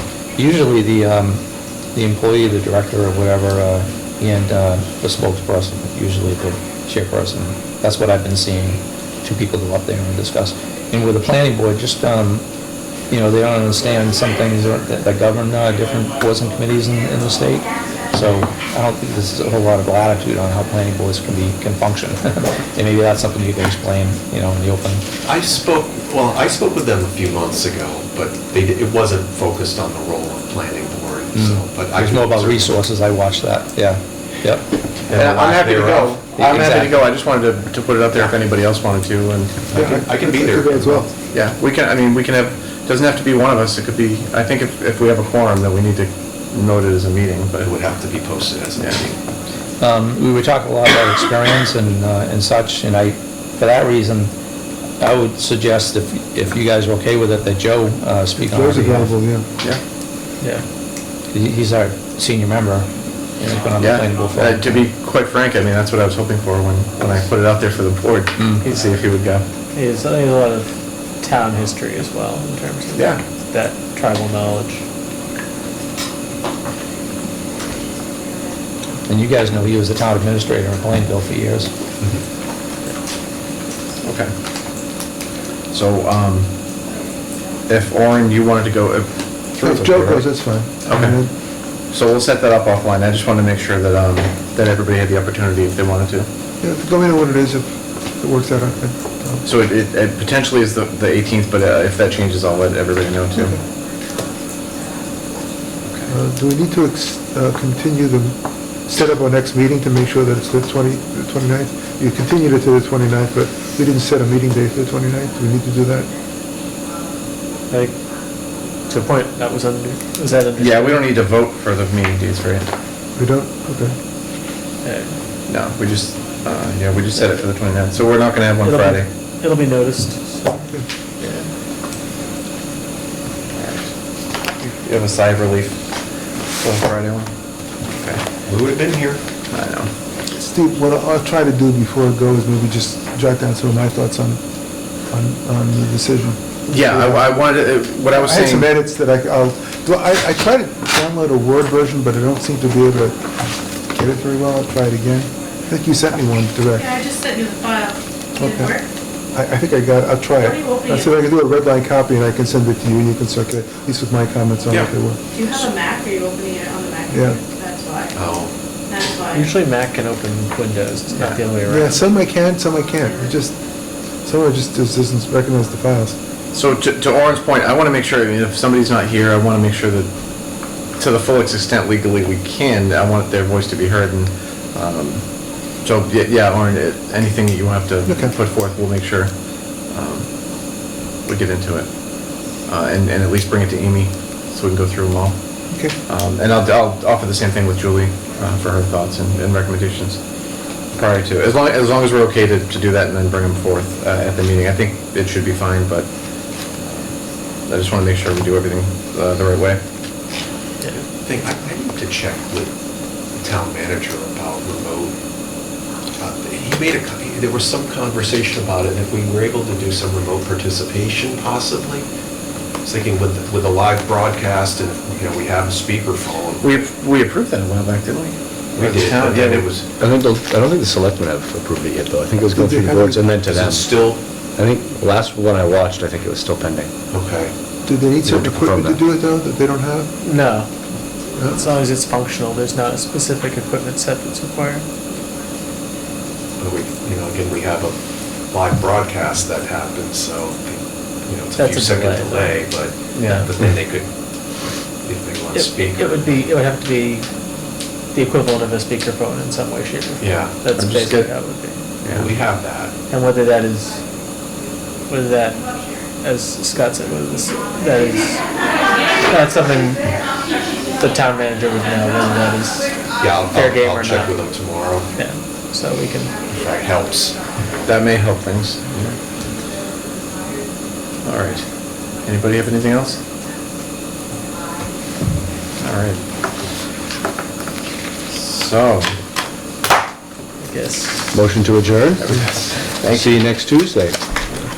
Usually the, um, the employee, the director or whatever, uh, and, uh, the spokesperson, usually the chairperson. That's what I've been seeing, two people go up there and discuss. And with the planning board, just, um, you know, they don't understand some things that that govern, uh, different boards and committees in, in the state. So I don't think there's a whole lot of latitude on how planning boards can be, can function. And maybe that's something you can explain, you know, in the open. I spoke, well, I spoke with them a few months ago, but they, di- it wasn't focused on the role of planning board, so, but I. There's no about certainly- resources, I watched that, yeah, yep. And Uh, I'm happy to go. I'm happy Exactly. to go, I just wanted to, to put it out there if anybody else wanted to, and, I can- I can be there. As well. yeah, we can, I mean, we can have, doesn't have to be one of us, it could be, I think if, if we have a quorum, then we need to note it as a meeting, but. It would have to be posted as a Yeah. meeting. Um, We were talking a lot about experience and, uh, and such, and I, for that reason, I would suggest if, if you guys are okay with it, that Joe uh, speak on our Those are behalf. available, yeah. Yeah. Yeah. He- He's our senior member, and he's been on the Yeah, planning board for. uh, to be quite frank, I mean, that's what I was hoping for when, when I put it out there for the board, Mm. and see if he would go. There's a lot of town history as well in terms of Yeah. that tribal knowledge. And you guys know he was the town administrator in Plainville for years. Okay. So, um, if Orin, you wanted to go, if. If Joe goes, that's fine. Uh, Okay. And Um, then- So we'll set that up offline, I just wanted to make sure that, um, that everybody had the opportunity if they wanted to. Yeah, Let me know what it is, if it works out, okay. So it, it it potentially is the, the eighteenth, but uh, if that changes, I'll let everybody know too. Uh, Do we need to ex- uh, continue the, set up our next meeting to make sure that it's the 20, the 29th? You continued it to the 29th, but we didn't set a meeting day for the 29th. Do we need to do that? Like, to a point, that was under, was that under? Yeah, we don't need to vote for the meeting dates, right? We don't? Okay. Uh, No, we just, uh, yeah, we just set it for the 29th, so we're not gonna have one it'll be- Friday. It'll be noticed, so, You have a sigh of relief for the Friday one? Okay, We would have been here. I know. Steve, what I'll I'll try to do before it goes, maybe just jot down some of my thoughts on, on, on the decision. Yeah, I, I wanted, to- what I was had some saying, edits that I, I'll, well, I, I tried to download a Word version, but I don't seem to be able to get it very well. I'll try it again. I think you sent me one direct. Yeah, I just sent you the file. Did it Okay. work? I, I think I got, I'll try Let me it. open I it. said I could do a red line copy and I can send it to you and you can circulate, at least with my comments on Yeah. what they were. Do you have a Mac, or are you opening it on the Mac? Yeah. That's why, Oh, that's why. usually Mac can open Windows, it's not the other way around. Yeah, some I can, some I can't. It just, some I just, just doesn't recognize the files. so to, to Orin's point, I wanna make sure, I mean, if somebody's not here, I wanna make sure that to the full extent legally we can, I want their voice to be heard and, um, so, y- yeah, Orin, it- anything that you have to Okay. put forth, we'll make sure, um, we get into it. Uh, and, and at least bring it to Amy, so we can go through them all. Okay. Um, And I'll, I'll offer the same thing with Julie uh, for her thoughts and and recommendations prior to, as long, as long as we're okay to, to do that and then bring them forth uh, at the meeting. I think it should be fine, but I just want to make sure we do everything uh, the right way. I think, I I need to check with the town manager about remote. Uh, He made a, co- there was some conversation about it, and if we were able to do some remote participation possibly. I was thinking with, with a live broadcast and, you know, we have a speakerphone. We, we approved that a while back, didn't we? We did, but then it was, I don't, I don't think the selectmen have approved it yet, though. I think it was going through the boards and then to is them. it still, I think, the last one I watched, I think it was still pending. okay. Do they need certain Yeah, confirm equipment to that. do it though, that they don't have? No, No? as long as it's functional, there's not a specific equipment set that's required. But we, you know, again, we have a live broadcast that happens, so, you know, it's a That's a few second delay, delay. but, Yeah. but then they could, if they want to It- speak. It would be, it would have to be the equivalent of a speakerphone in some way, shape, or form. Yeah. That's Or just basically get- how it would be. Yeah. We have that. And whether that is, whether that, as Scott said, whether this, that is, that's something the town manager would know, whether that is, Yeah, I'll, Fair game I'll- I'll or check with not. them tomorrow, yeah, so we can, if that helps. That may help things. All right. Anybody have anything else? All right. So, I guess. Motion to adjourn? thank you. See you next Tuesday.